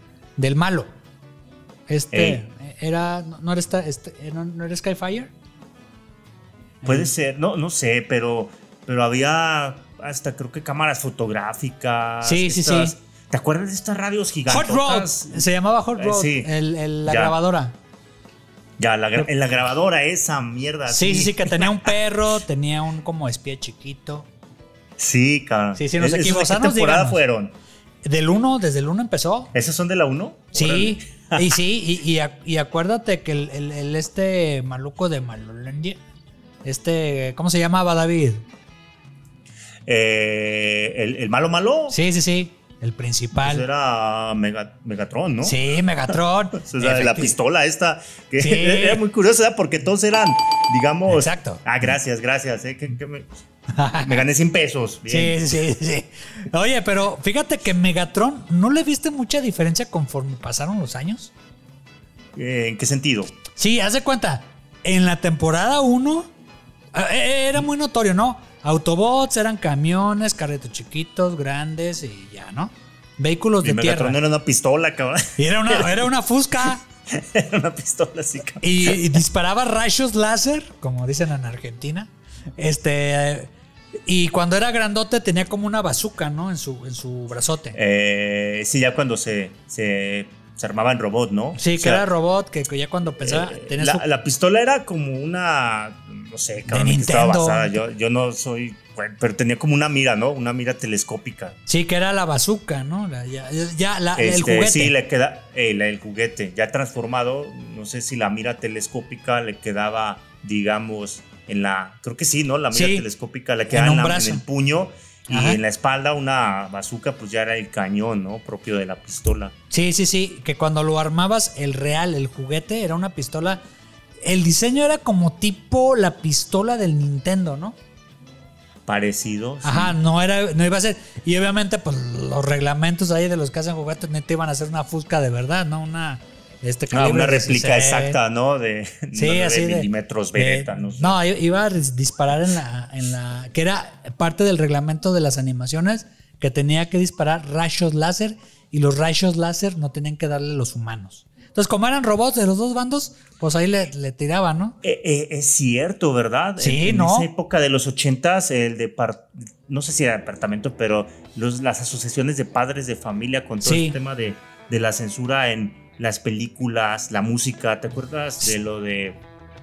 del malo. Este Ey. era no, no era esta- este, no, no era Skyfire. Puede ser, no, no sé, pero, pero había hasta creo que cámaras fotográficas. Sí, sí, estas- sí. ¿Te acuerdas de estas radios Hot gigantes? Rod se llamaba Hot Eh, Rod, sí. el- el- la Ya. grabadora. Ya, la, gra- en la grabadora esa mierda. Sí, sí, sí, que tenía un perro, tenía un como espía chiquito. Sí, cabrón. Sí, sí, nos ¿Esos de equivocamos, ¿Qué temporada fueron? Del 1, desde el 1 empezó. ¿Esos son de la 1? Sí, y sí, y, y ac- y acuérdate que el, el- el este maluco de Malolandia, este, ¿cómo se llamaba David? Eh, el, el malo malo Sí, sí, sí, el pues principal. era Mega- Megatron, ¿no? Sí, Megatron. O sea, de la pistola esta, que Sí. era muy curiosa porque todos eran, digamos... Exacto. Ah, gracias, gracias. eh, que- que me, me gané 100 pesos. Bien. Sí, sí, sí. Oye, pero fíjate que Megatron, ¿no le viste mucha diferencia conforme pasaron los años? Eh, ¿En qué sentido? Sí, haz de cuenta. En la temporada 1 eh, era muy notorio, ¿no? Autobots eran camiones, carretos chiquitos, grandes y ya, ¿no? Vehículos Mi de tierra. era una pistola, cabrón. Era una, era una fusca. era una pistola así, cabrón. Y, y disparaba rayos láser, como dicen en Argentina. Este. eh, Y cuando era grandote tenía como una bazooka, ¿no? En su, en su brazote. Eh, sí, ya cuando se, se, se armaba en robot, ¿no? sí, O que sea, era robot, que, ya cuando pensaba. eh, la, su- la pistola era como una. No sé, cabrón, en qué estaba Nintendo. basada. Yo, yo no soy. bueno, pero tenía como una mira, ¿no? Una mira telescópica. Sí, que era la bazooka, ¿no? La- ya, ya la- el Este, juguete. Sí, le queda eh, la- el juguete ya transformado. No sé si la mira telescópica le quedaba, digamos, en la. Creo que sí, ¿no? La mira Sí, telescópica le en quedaba en, brazo. en el puño y Ajá. en la espalda una bazooka, pues ya era el cañón, ¿no? Propio de la pistola. Sí, sí, sí, que cuando lo armabas, el real, el juguete, era una pistola. El diseño era como tipo la pistola del Nintendo, ¿no? parecido. sí. Ajá, no era, no iba a ser. Y obviamente, pues los reglamentos ahí de los que hacen juguetes no te iban a hacer una fusca de verdad, ¿no? Una este Ah, una réplica 16. exacta, ¿no? De, Sí, no así de. milímetros de- Beretta, no no, iba a dis- disparar en la, en la. que era parte del reglamento de las animaciones, que tenía que disparar rayos láser y los rayos láser no tenían que darle los humanos. Entonces, como eran robots de los dos bandos, pues ahí le, le tiraban, ¿no? Eh, eh, es cierto, ¿verdad? Sí, en, en ¿no? esa época de los ochentas, el depart no sé si era departamento, pero los, las asociaciones de padres de familia con todo Sí. el tema de, de la censura en las películas, la música, ¿te acuerdas de lo de